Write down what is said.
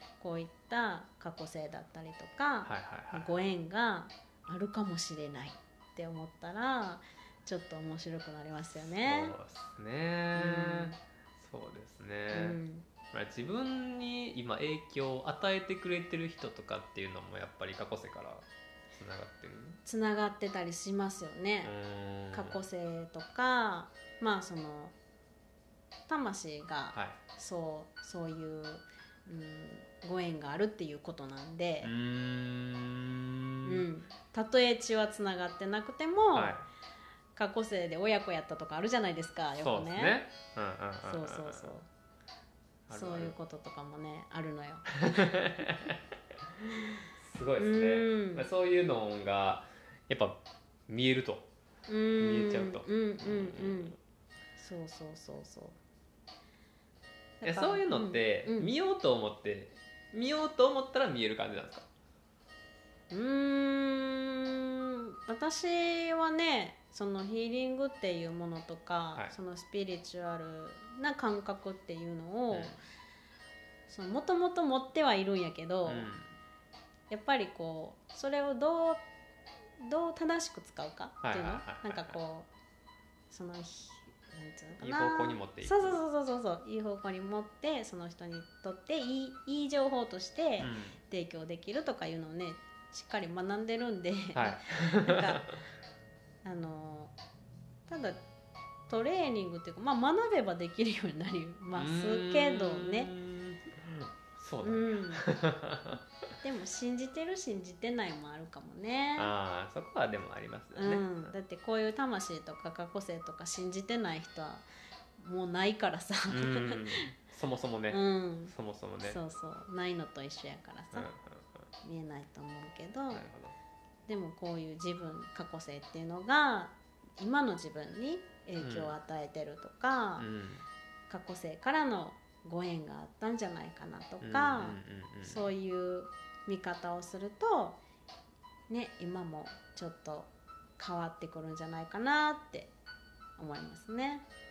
こういった過去性だったりとか、はいはいはいご縁があるかもしれないって思ったらちょっと面白くなりますよね。そうですね、そうですうね、んまあ自分に今影響を与えてくれてる人とかっていうのもやっぱり過去世からつながってるつながってたりしますよね。うーん過去性とかまあその魂がはいそうそういう、うん、ご縁があるっていうことなんでうー、うんんたとえ血はつながってなくても、はい過去生で親子やったとかあるじゃないですかよそうくですね。ねうんうんそんんうそうそうあるあるそういうこととかもねあるのよ。すごいですねうんまあそういうのがやっぱ見えるとうんうん見えちゃうとうんうんうん。そうそうそうそう。えそういうのってうんうん見ようと思って見ようと思ったら見える感じなんですかうーん私はねそのヒーリングっていうものとか、はいそのスピリチュアルな感覚っていうのうをんそのもともと持ってはいるんやけど、やっぱりこうそれをどうどう正しく使うかっていはいはいはうの、いはいなんかこうそのひないんつういのかな方向に持っていくそうそうそうそうそういい方向に持ってその人にとっていいいい情報としてうん提供できるとかいうのをねしっかり学んでるんで、はい なんかあのただトレーニングっていうか、まあ、学べばできるようになりますけどうね。ーんそううだね、 ん、でも信じてる信じてないもあるかもね。ああそこはでもありますようね、ん、だってこういう魂とか過去性とか信じてない人はもうないからさ、う んそもそもね、うんそもそもねそうそうないのと一緒やからうんうんさ、見えないと思うけど、うんなるほどでもこういう自分過去性っていうのが今の自分に影響を与えてるとか、うん過去性からのご縁があったんじゃないかなとうんか、うんうんうんそういう見方をすると、ね、今もちょっと変わってくるんじゃないかなって思いますね。